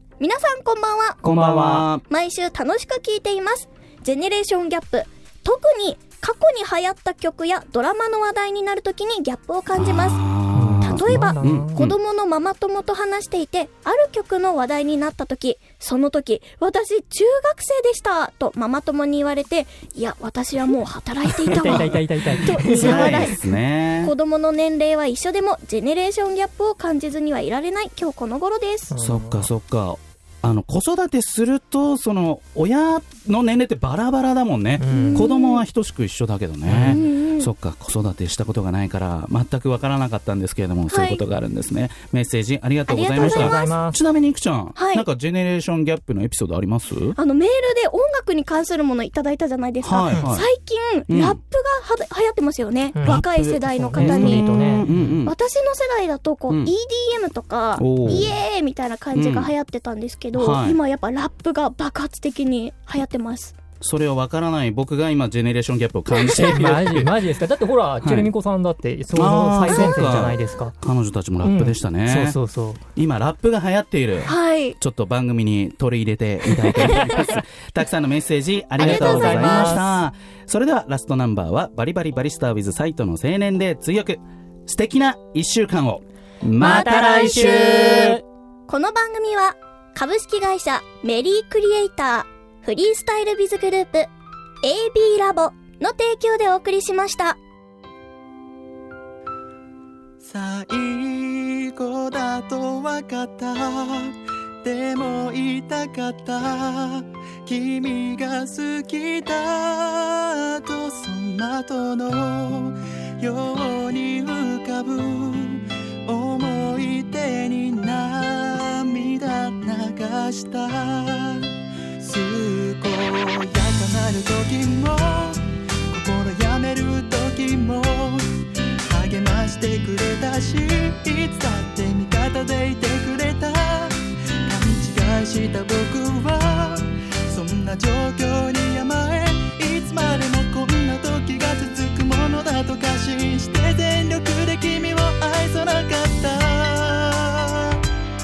皆さんこんばんは。こんばんは。毎週楽しく聞いています。ジェネレーションギャップ特に過去に流行った曲やドラマの話題になるときにギャップを感じます例えば、うん子供のママ友と話していて、ある曲の話題になった時、その時、私中学生でしたとママ友に言われて、いや、私はもう働いていたわ。と苦笑い。ね子供の年齢は一緒でも、ジェネレーションギャップを感じずにはいられない今日この頃です。そっかそっかあの子育てするとその親の年齢ってバラバラだもんね、うん。子供は等しく一緒だけどね、そっか子育てしたことがないから全くわからなかったんですけれども、そういうことがあるんですね。メッセージありがとうございました。ちなみにいくちゃん、はい。なんかジェネレーションギャップのエピソードあります？あのメールで音楽に関するものいただいたじゃないですか。はいはい。最近、うん。ラップがは流行ってますよね。うん。若い世代の方に。私の世代だとこう、うん。EDM とかイエーイみたいな感じが流行ってたんですけど、うんはい。今やっぱラップが爆発的に流行ってます。それをわからない僕が今ジェネレーションギャップを感じている マジマジですか？だってほら、いチェルミコさんだってその最前線じゃないですか彼女たちもラップでしたね、そうそうそう今ラップが流行っているはい。ちょっと番組に取り入れてみたいと思います。たくさんのメッセージありがとうございました。それではラストナンバーはバリバリバリスター with サイトの青年で追憶。素敵な一週間を。また来週この番組は株式会社メリークリエイターフリースタイルビズグループ AB ラボの提供でお送りしました。最後だと分かった。でも言いたかった。君が好きだとその後のように浮かぶ。思い出に涙流した。健やかなる時も心やめる時も励ましてくれたしいつだって味方でいてくれた。勘違いした僕はそんな状況に甘えいつまでもこんな時が続くものだと過信して全力で君を